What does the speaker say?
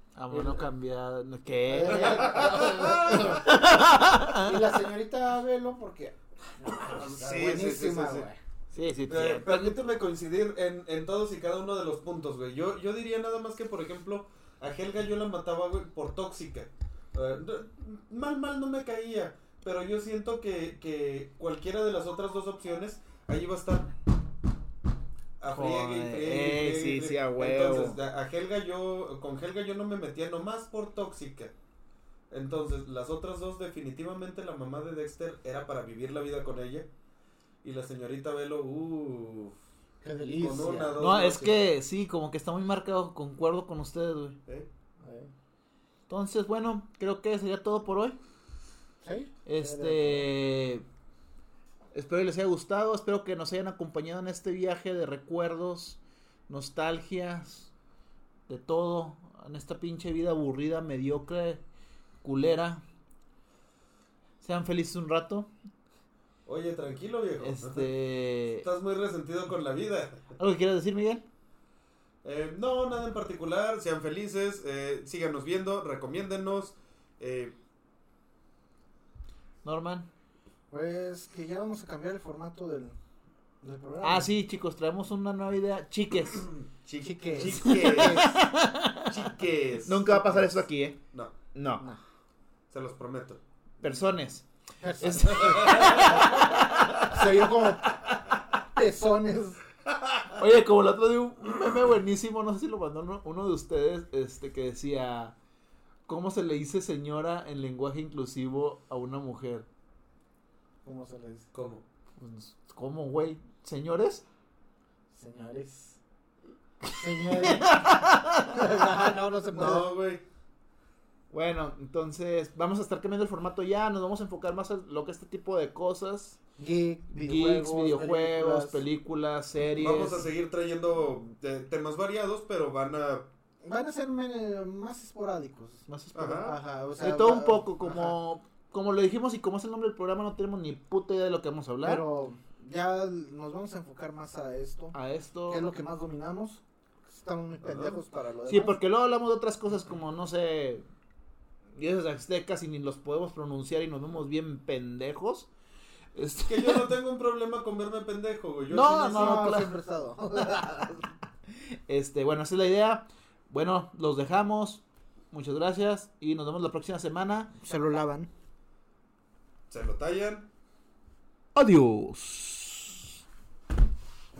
A mano cambiada. Eh, ¿Qué? y la señorita Velo porque. No, manches, está Sí, sí, sí, buenísima, sí, sí. güey. Sí, sí, Eh, sí. permíteme coincidir en, en todos y cada uno de los puntos, güey. Yo, yo diría nada más que, por ejemplo, a Helga yo la mataba, güey, por tóxica. Eh, no- mal, mal no me caía. Pero yo siento que, que cualquiera de las otras dos opciones, ahí va a estar. A friegue y Joder, friegue y eh, friegue y sí, friegue. sí, a huevo. Entonces, a, a Helga yo, con Helga yo no me metía nomás por tóxica. Entonces, las otras dos, definitivamente la mamá de Dexter era para vivir la vida con ella. Y la señorita Velo, uff. Qué delicia. Con una, dos. No, es sí. que sí, como que está muy marcado, concuerdo con ustedes, güey. ¿eh? Eh, Entonces, bueno, creo que sería todo por hoy. ¿Sí? Este. Espero que les haya gustado, espero que nos hayan acompañado en este viaje de recuerdos, nostalgias, de todo, en esta pinche vida aburrida, mediocre, culera. Sean felices un rato. Oye, tranquilo, viejo. Este. Estás muy resentido con la vida. ¿Algo que quieras decir, Miguel? Eh, no, nada en particular. Sean felices. eh, síganos viendo. Recomiéndennos. eh, Norman. Pues que ya vamos a cambiar el formato del, del programa. Ah, sí, chicos, traemos una nueva idea. Chiques. chi- Chiques. Chiques. Chiques. Nunca va a pasar eso aquí, ¿eh? No, No. No. se los prometo. Personas. Es- Se vio como pezones. Oye, como el otro día un un meme buenísimo, no sé si lo mandó uno, uno de ustedes, este, que decía, ¿cómo se le dice señora en lenguaje inclusivo a una mujer? ¿Cómo se le dice? ¿Cómo? Pues, ¿Cómo, güey? ¿Señores? Señores. Señores. Ah, no, no, no se puede. No, güey. Bueno, entonces vamos a estar cambiando el formato ya, nos vamos a enfocar más en lo que este tipo de cosas. Geek, Geeks, videojuegos, películas, series. Vamos a seguir trayendo eh, temas variados, pero van a. Van a ser eh, más esporádicos. Más Ajá. Ajá, o sea, De todo va- un poco, como, como lo dijimos y como es el nombre del programa, no tenemos ni puta idea de lo que vamos a hablar. Pero ya nos vamos a enfocar más a esto. a esto. Que es Ah, lo que más dominamos. Estamos muy pendejos para lo demás. Sí, porque luego hablamos de otras cosas como, no sé, dioses aztecas y ni los podemos pronunciar y nos vemos bien pendejos. Este, Que yo no tengo un problema con verme pendejo, güey. Yo No, sí nací- No, No, claro. siempre he estado. este, bueno, esa es la idea. Bueno, los dejamos. Muchas gracias y nos vemos la próxima semana. Se lo lavan. Se lo tallan. Adiós.